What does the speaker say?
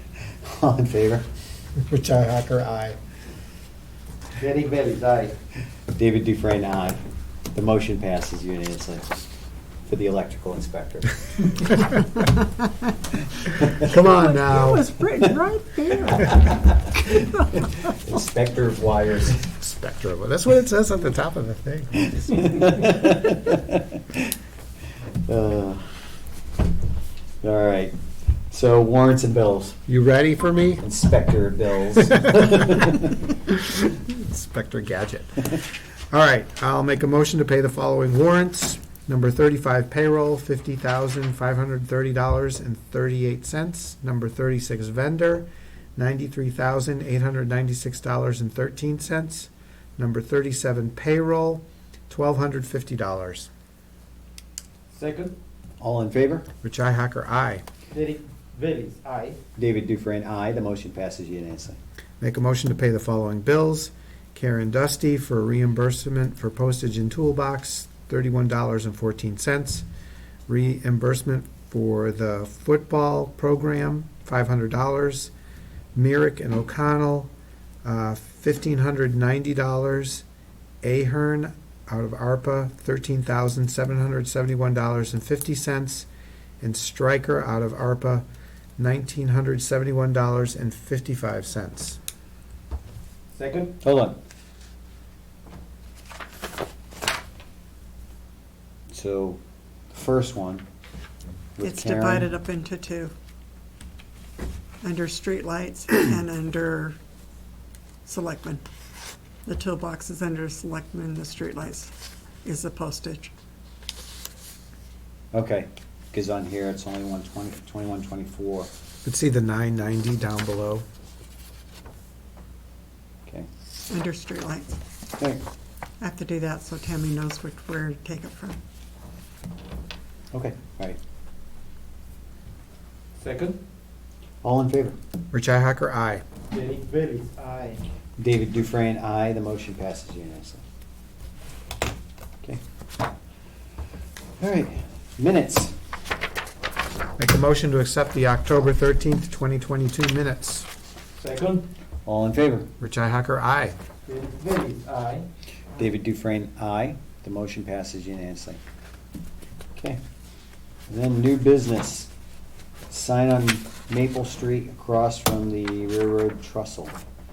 All in favor? Richi Hacker, aye. Derek Bailey's aye. David Dufresne, aye. The motion passes unanimously for the electrical inspector. Come on now. written right there. Inspector of wires. Inspector, well, that's what it says at the top of the thing. Uh, All right, so warrants and bills, You ready for me? inspector of bills. Inspector Gadget. All right, I'll make a motion to pay the following warrants. Number thirty-five payroll, fifty thousand, five hundred thirty dollars and thirty-eight cents. Number thirty-six vendor, ninety-three thousand, eight hundred ninety-six dollars and thirteen cents. Number thirty-seven payroll, twelve hundred fifty dollars. Second, All in favor? Richi Hacker, aye. Derek Bailey's aye. David Dufresne, aye. The motion passes unanimously. Make a motion to pay the following bills. Karen Dusty for reimbursement for postage and toolbox, thirty-one dollars and fourteen cents. Reimbursement for the football program, five hundred dollars. Merrick and O'Connell, uh, fifteen hundred ninety dollars. Ahern out of ARPA, thirteen thousand seven hundred seventy-one dollars and fifty cents. And Stryker out of ARPA, nineteen hundred seventy-one dollars and fifty-five cents. Second, Hold on. So, the first one. with It's Karen- divided up into two. Under streetlights and under selectmen. The toolbox is under selectmen, the streetlights is the postage. Okay, because on here, it's only one twenty, twenty-one, twenty-four, Let's see the nine ninety down below. okay. Under streetlights. Okay, I have to do that so Tammy knows which, where to take it from. okay, all right. second. All in favor? Richi Hacker, aye. Derek Bailey's aye. David Dufresne, aye. The motion passes unanimously. Okay. All right, minutes. Make a motion to accept the October thirteenth, twenty twenty-two minutes. Second, All in favor? Richi Hacker, aye. Derek Bailey's aye. David Dufresne, aye. The motion passes unanimously. Okay. And Then new business. Sign on Maple Street across from the railroad trestle.